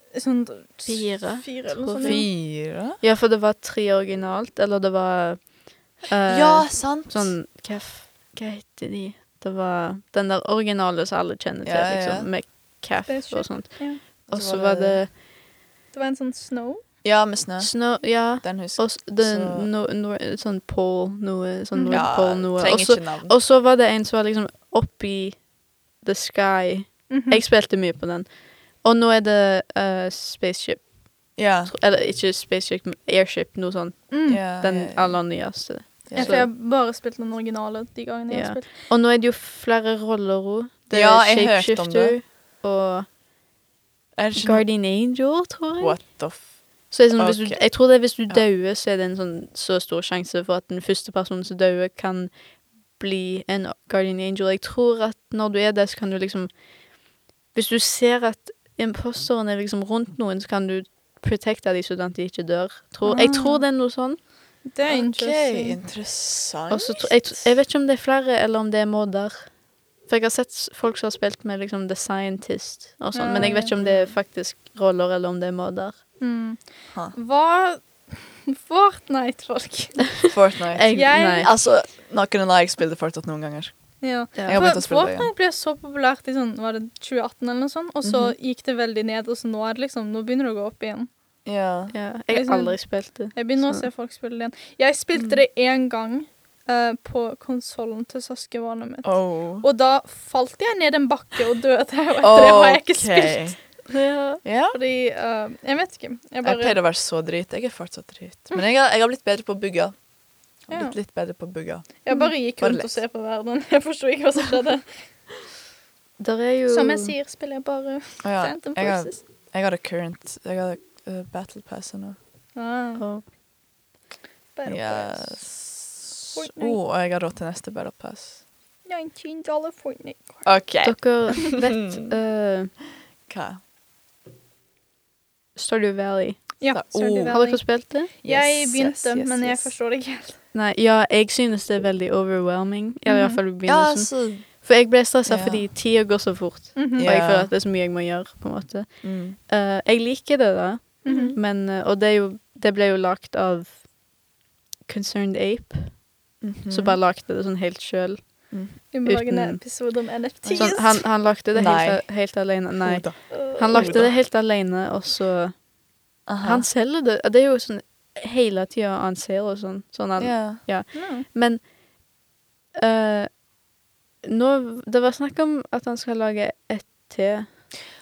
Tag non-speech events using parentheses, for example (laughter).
Sånn Fire, fire eller noe sånt. tror ja. Fire? Ja, for det var tre originalt, eller det var eh, Ja, sant! Sånn hva, f- hva heter de? Det var den der originale som alle kjenner til, Ja, ja, ja. liksom, med Caff Spaceship, og sånt. ja. Og så var det Det var en sånn snow. eh, Ja, med snø. Snow Ja. Den husker jeg. Og s- det Så- no, no, sånn Pole noe, sånn Mm. North Pole noe. trenger Og så- ikke navn. Og så var det en som var liksom oppi the sky. Mhm. Jeg spilte mye på den. Og nå er det eh, Spaceship. Ja. Eller ikke Spaceship, men Airship, noe sånt. Mm. ja, Den ja, ja. aller nyeste. Ja, for jeg har bare spilt den originale de gangene jeg Ja. har spilt. Og nå er det jo flere roller òg. Det er Ja, jeg hørte om Shapeshifter det. og Er det ikke Guardian Angel, tror jeg. What the f... Så er det sånn, hvis du, Ok. jeg tror det er hvis du Ja. dauer, så er det en sånn så stor sjanse for at den første personen som dauer, kan bli en guardian angel. Jeg tror at når du er det, så kan du liksom Hvis du ser at imposteren er liksom rundt noen, så kan du protecte dem sånn at de ikke dør. Tror, Jeg Ah. tror det er noe sånn. Det er OK, interessant. interessant. Og så tro- jeg, tr- jeg vet ikke om det er flere, eller om det er modder. For jeg har sett s- folk som har spilt med liksom The Scientist og sånn, Ja, men jeg vet ja. ikke om det er faktisk roller, eller om det er modder. Mm. Ha. (laughs) Hva Fortnite, folk. (laughs) Fortnite. Jeg, Jeg- nei. Altså, Naken and I, jeg spilte Fortnite noen ganger. Ja. Jeg har Ja. begynt å For spille det igjen. Fortnite ble så populært i sånn, var det 2018 eller noe sånt, og så Mhm. gikk det veldig ned, og så nå er det liksom, nå begynner det å gå opp igjen. Ja. Ja, jeg har aldri spilt det. Jeg begynner å Så- se folk spille det igjen. Jeg spilte Mm. det én gang eh, på konsollen til søskenbarnet mitt. Oh. Og da falt jeg ned en bakke og døde, (laughs) og etter (laughs) det har jeg ikke spilt. Ja. Ja. Fordi, eh, jeg vet ikke. Jeg Jeg bare, pleide å være så drit. Jeg er fortsatt drit. Men jeg har, jeg har blitt bedre på å bygge. Jeg har Ja. blitt litt bedre på å bygge. jeg bare gikk Bare rundt og les. så på verden. (laughs) Jeg forsto ikke hva som (laughs) skjedde. Der er jo Som jeg sier, spiller jeg bare Å ja. Phantom Jeg har, Forces. jeg har det current. Jeg har det, uh, battle pass nå. Ah, Å, Battle Pass. Yes. Fortnite. Oh, og jeg har råd til neste battle pass. 19 dollar Fortnite. OK. (laughs) Hmm. Dere (laughs) vet eh, Hva? Stardew Valley. Ja, Da- Stardew oh. Valley. Har dere spilt det? Jeg Yes, begynte, yes, yes, men jeg yes. forstår det ikke helt. (laughs) Nei, ja, jeg synes det er veldig overwhelming. Eller i hvert fall i Ja, begynnelsen. altså For jeg ble stressa Ja. fordi tida går så fort. Mhm. Og jeg Ja. føler at det er så mye jeg må gjøre, på en måte. mm. Eh, jeg liker det, da. Mhm. Men, eh, og det, er jo, det ble jo lagt av Concerned Ape, Mhm. som bare lagde det sånn helt sjøl. Vi må lage en Uten- episode om NFTs. Sånn, han, han lagde det Nei. helt, helt alene. Nei. Hoda. Han lagde det helt alene, og så Aha. Han selger det. Det er jo sånn hele tida han ser og sånn. sånn han, Ja. Ja. Men eh, nå Det var snakk om at han skal lage ett til.